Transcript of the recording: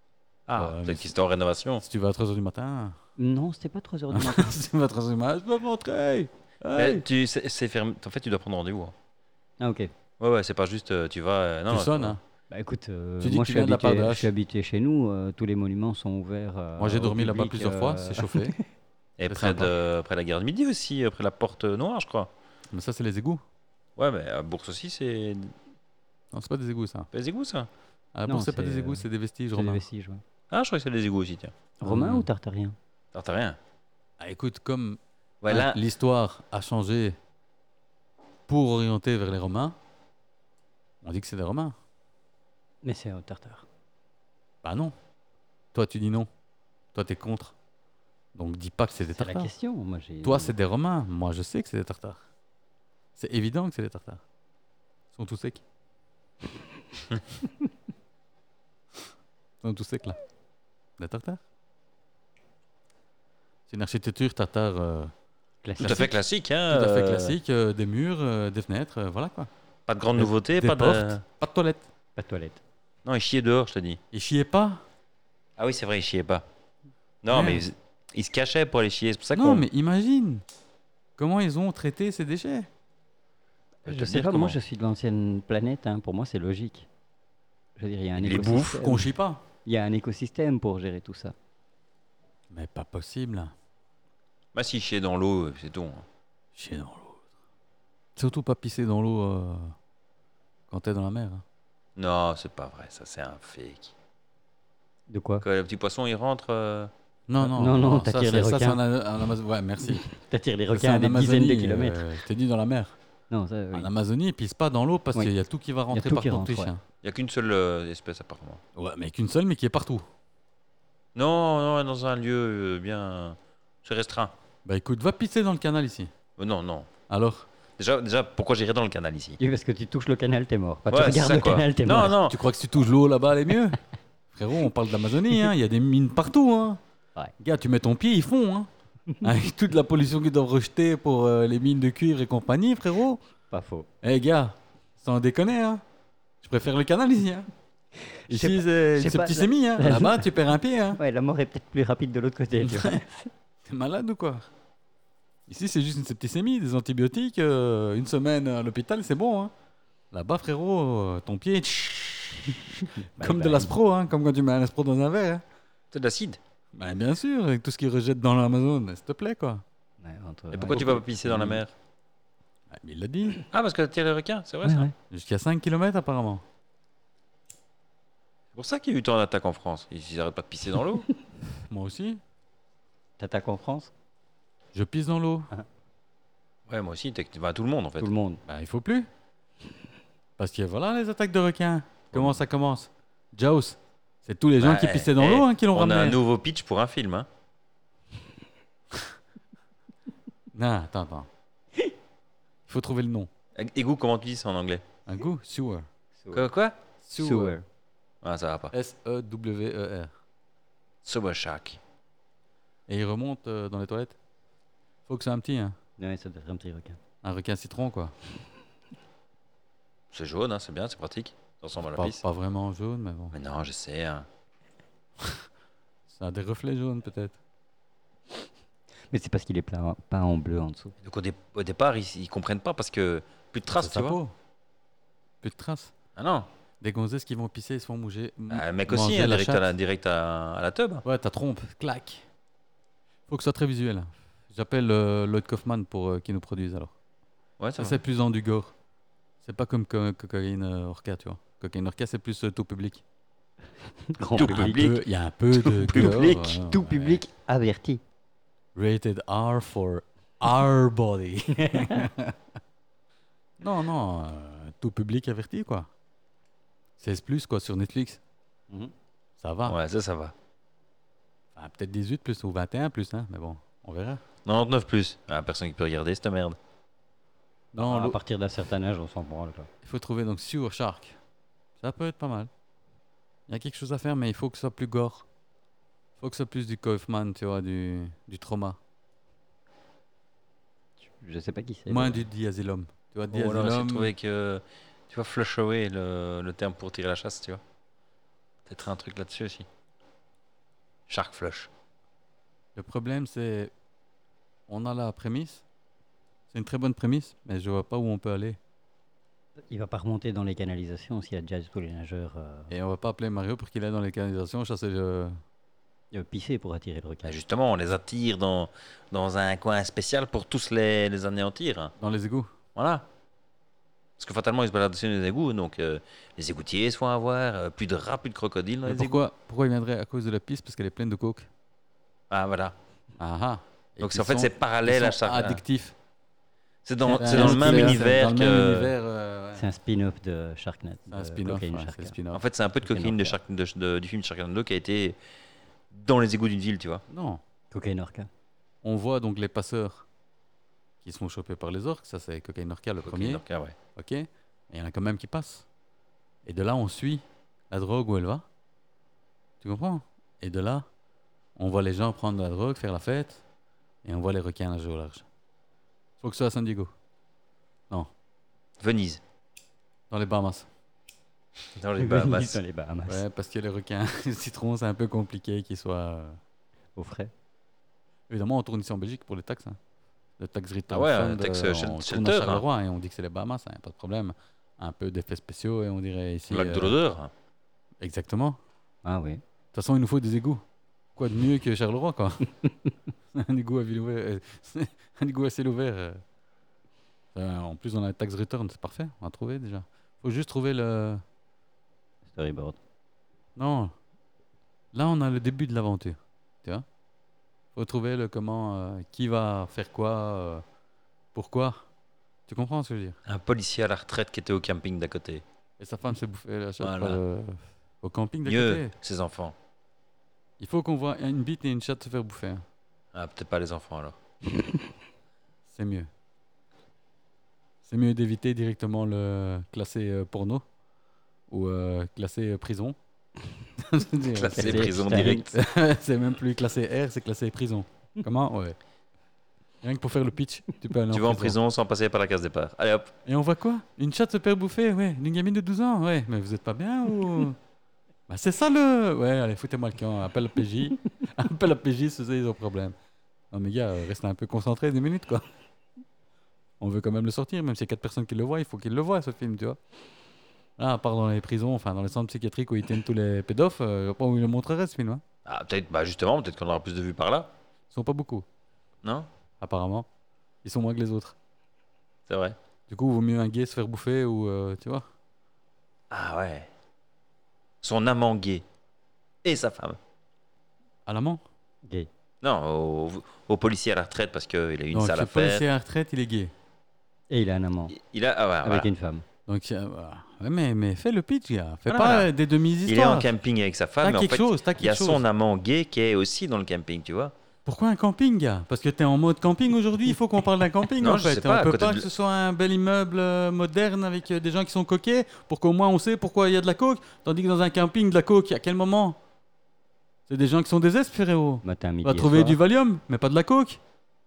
Ah, Ouais, mais peut-être c'est- qu'ils étaient en rénovation. Si tu vas à 3h du matin, Non, c'était pas 3 heures du matin. si tu vas à 3h du matin, je peux pas rentrer. Mais Hey. tu, c'est- c'est fermé. En fait, tu dois prendre rendez-vous. hein. ah, ok. Ouais, ouais, c'est pas juste euh, tu vas. euh, non, Tu ouais, sonnes. ouais. hein. Bah écoute, euh, Tu dis moi que je tu viens suis, de la habitué, Pardage. je suis habitué chez nous, euh, tous les monuments sont ouverts. euh, Moi, j'ai au dormi là-bas public, plusieurs euh, fois, c'est chauffé. Et C'est près sympa. de, près de la gare du Midi aussi, euh, près de la porte euh, noire, je crois. Mais ça, c'est les égouts. Ouais, mais à Bourse aussi, c'est Non, c'est pas des égouts, ça. pas des égouts, ça À la Non, bourse, c'est Ah, pas c'est, des euh, égouts, c'est des vestiges c'est des romains. vestiges, ouais. Ah, je crois que c'est des égouts aussi, tiens. Romain Euh, ou tartarien Alors, t'as rien. Ah, écoute, comme Ouais, hein, là, l'histoire a changé pour orienter vers les Romains, on dit que c'est des Romains. Mais c'est au tartare. Bah non. Toi, tu dis non. Toi, t'es contre. Donc, dis pas que c'est des C'est la tartares. question. Moi, j'ai... Toi, c'est des Romains. Moi, je sais que c'est des tartares. C'est évident que c'est des tartares. Ils sont tous secs. Ils sont tous secs, là. Des tartares. C'est une architecture tartare euh, tout à fait classique, hein. tout à fait euh, classique. euh, des murs, euh, des fenêtres, euh, voilà quoi. Pas de grande nouveauté, des pas de. portes. Pas de toilette. Pas de toilette. Non, il chiait dehors, je te dis. Et chiez pas. Ah oui, c'est vrai, il chiait pas. Non, Merde. mais il, il se cachait pour aller chier. C'est pour ça Non, qu'on. mais imagine comment ils ont traité ces déchets. Je Je te sais dire pas, comment. moi je suis de l'ancienne planète, hein, pour moi c'est logique. Je veux dire, il y a un Ils les bouffent, écosystème. Qu'on chie pas. Il y a un écosystème pour gérer tout ça. Mais pas possible. Bah, s'il chiait dans l'eau, c'est tout. hein. Chier dans l'eau. Surtout pas pisser dans l'eau euh, quand t'es dans la mer. hein. Non, c'est pas vrai, ça, c'est un fake. De quoi Que le petit poisson, il rentre. euh, Non, non, non, non, ça, t'attires c'est- les ça, c'est requins. en Ana- en Amazonie. Ouais, merci. T'attires les Ça, c'est requins à en des dizaines de Amazonie, kilomètres. euh, je t'ai dit dans la mer. Non, ça, oui. En Amazonie, ils pissent pas dans l'eau parce Oui. qu'il y a tout qui va rentrer tout par qui contre rentre, les ouais. chiens. Il n'y a qu'une seule euh, espèce, apparemment. Ouais, mais qu'une seule, mais qui est partout. Non, non, dans un lieu euh, bien. C'est restreint. Bah écoute, va pisser dans le canal ici. Euh, Non, non. Alors, Déjà, déjà pourquoi j'irais dans le canal ici Oui, parce que tu touches le canal, t'es mort. Enfin, Ouais, Bah, c'est tu regardes ça, le quoi. canal, t'es Non, mort. non. tu crois que si tu touches l'eau là-bas, elle est mieux Frérot, on parle d'Amazonie, hein, il y a des mines partout. Hein. Ouais. Gars, tu mets ton pied, ils font. Hein. Avec toute la pollution qu'ils doivent rejeter pour euh, les mines de cuivre et compagnie, frérot. Pas faux. Eh gars, sans déconner, hein. Je préfère le canal ici. Hein. Je sais Ici, je sais c'est pas, petit la- sémi. Hein. la- Là-bas, tu perds un pied. Hein. Ouais, la mort est peut-être plus rapide de l'autre côté. tu vois. T'es malade ou quoi Ici, c'est juste une septicémie, des antibiotiques, euh, une semaine à l'hôpital, c'est bon. hein. Là-bas, frérot, euh, ton pied, comme de bye. l'aspro, hein, comme quand tu mets un aspro dans un verre. hein. C'est de l'acide. Ben, bien sûr, avec tout ce qu'ils rejettent dans l'Amazon, s'il te plaît, quoi. Ouais, entre- Et pourquoi ouais. tu vas pas pisser dans la mer Ah, mais il l'a dit, Ah, parce que t'attires les requins, c'est vrai Ouais, ça ouais. jusqu'à 5 km apparemment. C'est pour ça qu'il y a eu tant d'attaques en France. Ils ils arrêtent pas de pisser dans l'eau. Moi aussi. T'attaques en France Je pisse dans l'eau. Ouais, moi aussi, techniquement, tout le monde en fait. Tout le monde. Ben, il faut plus. Parce que voilà les attaques de requins. Comment ça commence Jaws, c'est tous les gens Bah, qui eh, pissaient dans eh, l'eau hein, qui l'ont On a un ramené. nouveau pitch pour un film. Hein. Non, attends, attends. Il faut trouver le nom. Égout, comment tu dis ça en anglais Un goût Sewer. Quoi, quoi Sewer. E Ah, ça va pas. S-E-W-E-R. Sober Shark. Et il remonte euh, dans les toilettes Faut que c'est un petit, hein. Ouais, ça doit être un petit requin. Un requin citron, quoi. C'est jaune, hein, c'est bien, c'est pratique. Ça ressemble à la Pas, piste. pas vraiment jaune, mais bon. Mais non, je sais. hein. Ça a des reflets jaunes, peut-être. Mais c'est parce qu'il est plein, pas en bleu en dessous. Donc au, dé- au départ, ils, ils comprennent pas parce que plus de traces, C'est tu sa vois. peau. Plus de traces. Ah non. Des gonzesses qui vont pisser, ils se font bouger. Ah, Mais le mec aussi, hein, direct, à la, direct à, à la tub. Ouais, ta trompe, clac. Faut que ce soit très visuel. J'appelle euh, Lloyd Kaufman pour euh, qu'il nous produise alors. Ouais, ça Ça, va. c'est plus dans du gore. C'est pas comme co- Cocaine euh, Orca, tu vois. Cocaine Orca, c'est plus euh, tout public. Grand Tout Il y a un public. public. peu- Il y a un peu de. public. gore, ouais, Tout ouais. public averti. Rated R for our body. non, non. euh, tout public averti, quoi. 16 plus, quoi, sur Netflix. Mhm. Ça va. Ouais, ça, ça va. Ah, Peut-être 18 plus ou 21 plus, hein. Mais bon, on verra. 99 plus. Ah, personne qui peut regarder cette merde. Non, à l'eau- partir d'un certain âge, on s'en branle. Quoi. Il faut trouver donc Sewer Shark. Ça peut être pas mal. Il y a quelque chose à faire, mais il faut que ce soit plus gore. Il faut que ce soit plus du Kaufman, tu vois, du, du trauma. Je sais pas qui c'est. Moins mais- du Diazilum. Tu vois, Ou alors, Diazilum. Oh j'ai trouvé que. Tu vois, flush away le, le terme pour tirer la chasse, tu vois. Peut-être un truc là-dessus aussi. Shark flush. le problème, c'est. On a la prémisse. C'est une très bonne prémisse, mais je vois pas où on peut aller. Il va pas remonter dans les canalisations s'il y a déjà tous les nageurs euh, Et on va pas appeler Mario pour qu'il aille dans les canalisations chasser le. euh, pissés pour attirer le requin. Bah, justement, on les attire dans, dans un coin spécial pour tous les, les anéantir. hein. dans les égouts. Voilà. Parce que fatalement, ils se baladent sur les égouts, donc euh, les égoutiers se font avoir, euh, plus de rats, plus de crocodiles dans Mais les égouts. pourquoi, pourquoi il viendrait à cause de la piste Parce qu'elle est pleine de coke. Ah voilà. Ah ah. Et donc qu'ils c'est- en fait, sont- c'est ils parallèle à sont chaque. Addictifs. C'est dans, Ouais, c'est dans le c'est- même c'est dans univers le même que. univers, euh, ouais. C'est un spin-off de Sharknet. C'est un de spin-off. Cocaine ouais, Shark. c'est le spin-off. En fait, c'est un peu de Cocaine cocaine de Orca. Shark- de- de- du film Sharknado qui a été dans les égouts d'une ville, tu vois. Non. Cocaine Orca. On voit donc les passeurs qui sont chopés par les orques. Ça, c'est Cocaine Orca le Cocaine premier. Orca, ouais. Ok. Et il y en a quand même qui passent. Et de là, on suit la drogue où elle va. Tu comprends Et de là, on voit les gens prendre de la drogue, faire la fête. Et on voit les requins nager au large. Faut que ce soit à San Diego. Venise. Dans les Bahamas. Dans les Venise Bahamas. dans les bah, Bahamas. Ouais, parce que les requins citron, c'est un peu compliqué qu'ils soient. euh, Au frais. Évidemment, on tourne ici en Belgique pour les taxes. hein. Le tax return Ah ouais, fund, le tax, euh, euh, on shel- tourne à shelter, hein. Charleroi et on dit que c'est les Bahamas, hein, pas de problème. Un peu d'effets spéciaux et on dirait ici. Lac euh, de l'odeur. exactement. De Ah oui. toute façon, il nous faut des égouts. Quoi de mieux que Charleroi, quoi Un égout à ville ouverte, euh, un égout à ciel ouvert. euh. Euh, en plus, on a le tax return, c'est parfait, on a trouvé déjà. Faut juste trouver le. Storyboard. Non. Là, on a le début de l'aventure. Tu vois Faut trouver le comment, euh, qui va faire quoi, euh, pourquoi. Tu comprends ce que je veux dire Un policier à la retraite qui était au camping d'à côté. Et sa femme s'est bouffée la chatte par Voilà. le- euh, au camping d'à Mieux, côté. ses enfants. Il faut qu'on voit une bite et une chatte se faire bouffer. hein. Ah, peut-être pas les enfants alors. C'est mieux. C'est mieux d'éviter directement le classé euh, porno ou euh, classé euh, prison. Je veux dire, Classé Classé prison Starring. directe. c'est même plus classé R, c'est classé prison. Comment Ouais. Rien que pour faire le pitch, tu peux aller Tu vas en prison sans passer par la case départ. Allez hop. Et on voit quoi Une chatte se perd bouffer, ouais. D'une gamine de 12 ans, ouais. Mais vous êtes pas bien ou Bah c'est ça le. Ouais, allez, foutez-moi le camp. Appelle la PJ. Appelle la PJ, si vous avez des problèmes. Non mais gars, euh, restez un peu concentrés des minutes quoi. On veut quand même le sortir, même s'il y a 4 personnes qui le voient, il faut qu'ils le voient ce film, tu vois. Là, à part dans les prisons, enfin dans les centres psychiatriques où ils tiennent tous les pédophiles, euh, je vois pas où ils le montreraient ce film. Hein. Ah, peut-être, bah justement, peut-être qu'on aura plus de vues par là. Ils sont pas beaucoup, Non apparemment. Ils sont moins que les autres. C'est vrai. Du coup, vaut mieux un gay se faire bouffer ou. euh, tu vois Ah ouais. Son amant gay. Et sa femme. À l'amant Gay. Non, au, au policier à la retraite parce qu'il a eu une Donc, sale le affaire. policier à la retraite, il est gay. Et il a un amant Il- Il, a, ah, voilà, avec voilà. une femme. Donc, euh, voilà. Ouais, mais, mais fais le pitch, gars. Fais Voilà, pas voilà. euh, des Il est en demi-histoires. camping avec sa femme, T'as mais en Ah, quelque fait, chose, t'as il y a quelque chose. son amant gay qui est aussi dans le camping, tu vois. Pourquoi un camping, gars Parce que t'es en mode camping aujourd'hui, il faut qu'on parle d'un camping Non, en je fait. sais pas, à on peut côté pas de- que ce soit un bel immeuble euh, moderne avec euh, des gens qui sont coquets pour qu'au moins on sait pourquoi il y a de la coke. Tandis que dans un camping, de la coke, à quel moment C'est des gens qui sont désespérés, oh. frérot. Matin, On midi. va et trouver soir. du Valium, mais pas de la coke.